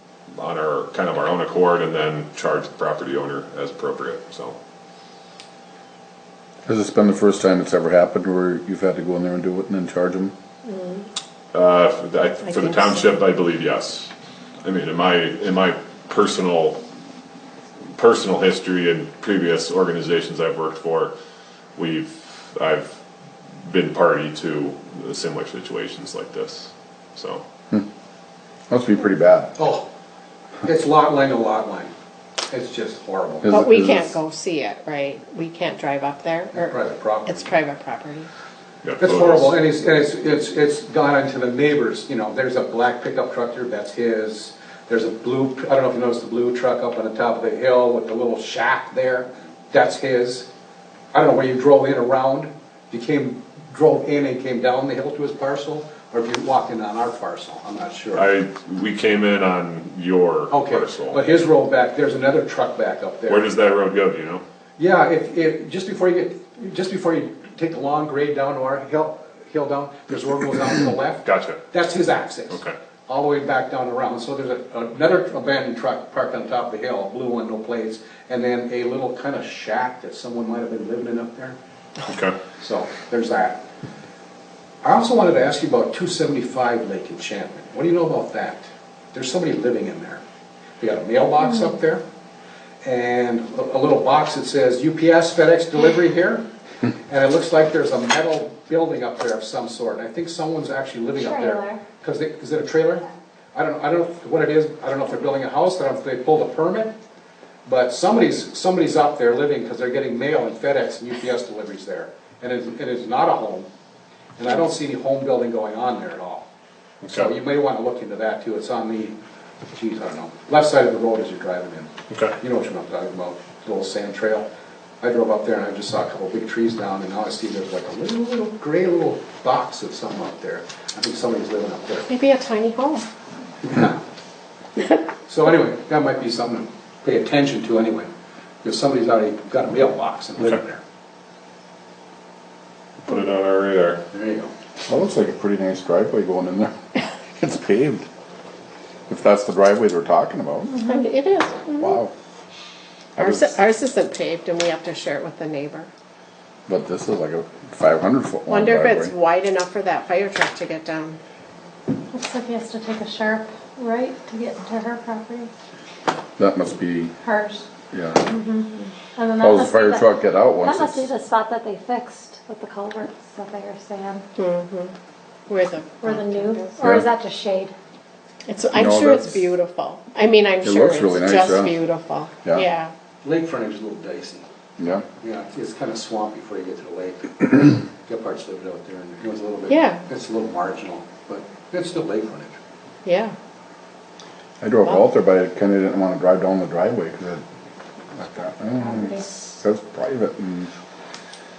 on our, kind of our own accord and then charge the property owner as appropriate, so. Has this been the first time it's ever happened where you've had to go in there and do it and then charge them? Uh, for the- I- for the think so. township, I believe, yes. I mean, in my, in my personal, personal history and previous organizations I've worked for, we've, I've been party to similar situations like this, so. Must be pretty bad. Oh, it's lot line to lot line. It's just horrible. Is But it- we is can't it- go see it, right? We can't drive up there? or- Private property. It's private property. yeah, It's photos. horrible, and it's, and it's, it's, it's gone onto the neighbors, you know, there's a black pickup truck there, that's his. There's a blue, I don't know if you noticed the blue truck up on the top of the hill with the little shack there, that's his. I don't know where you drove in around, you came, drove in and came down the hill to his parcel, or if you walked in on our parcel, I'm not sure. I, we came in on your Okay, parcel. but his road back, there's another truck back up there. Where does that road go, do you know? Yeah, if, if, just before you get, just before you take the long grade down to our hill, hill down, there's a road goes down to the left. Gotcha. That's his access. Okay. All the way back down around, so there's a- another abandoned truck parked on top of the hill, blue one, no plates, and then a little kind of shack that someone might have been living in up there, Okay. so there's that. I also wanted to ask you about two seventy-five Lake Enchantment, what do you know about that? There's somebody living in there, they got a mailbox up there, and a a little box that says UPS, FedEx delivery here, and it looks like there's a metal building up there of some sort, and I think someone's actually living up there. Trailer. Cause they, is it a trailer? I don't, I don't know what it is, I don't know if they're building a house, I don't know if they pulled a permit, but somebody's, somebody's up there living, cause they're getting mail and FedEx and UPS deliveries there, and it, it is not a home, and I don't see any home building going on there at all. So Okay. you may wanna look into that too, it's on the, geez, I don't know, left side of the road as you're driving in. Okay. You know what I'm talking about, the little sand trail. I drove up there and I just saw a couple big trees down and now I see there's like a little, little gray little box of something up there. I think somebody's living up there. Maybe a tiny home. So anyway, that might be something to pay attention to anyway, because somebody's already got a mailbox and living Okay. there. Put it on our radar. There you go. That looks like a pretty nice driveway going in there. It's paved. If that's the driveway they're talking about, Mm-hmm. And It is. mhm. wow. I Ours, was- ours isn't paved and we have to share it with the neighbor. But this is like a five hundred foot long Wonder if it's driveway. wide enough for that fire truck to get down. Looks like he has to take a sharp right to get to her property, That must be, hers. yeah. And then that How does must the be fire truck get out That once must be it's? the spot that they fixed with the culverts that they were saying, Where the. or the new, or is that just shade? It's, I'm No, sure it's that's- beautiful. I mean, I'm It sure looks really it's nice, just yeah. beautiful. Yeah. Yeah. Lake frontage is a little dicey. Yeah, Yeah, it's- it's kind of swampy before you get to the lake. Gephardt's lived out there and it was a little bit. Yeah. It's a little marginal, but it's still lake frontage. Yeah. I drove out there, but I kinda didn't wanna drive down the driveway, cause it, I thought, oh, it's, that's private and.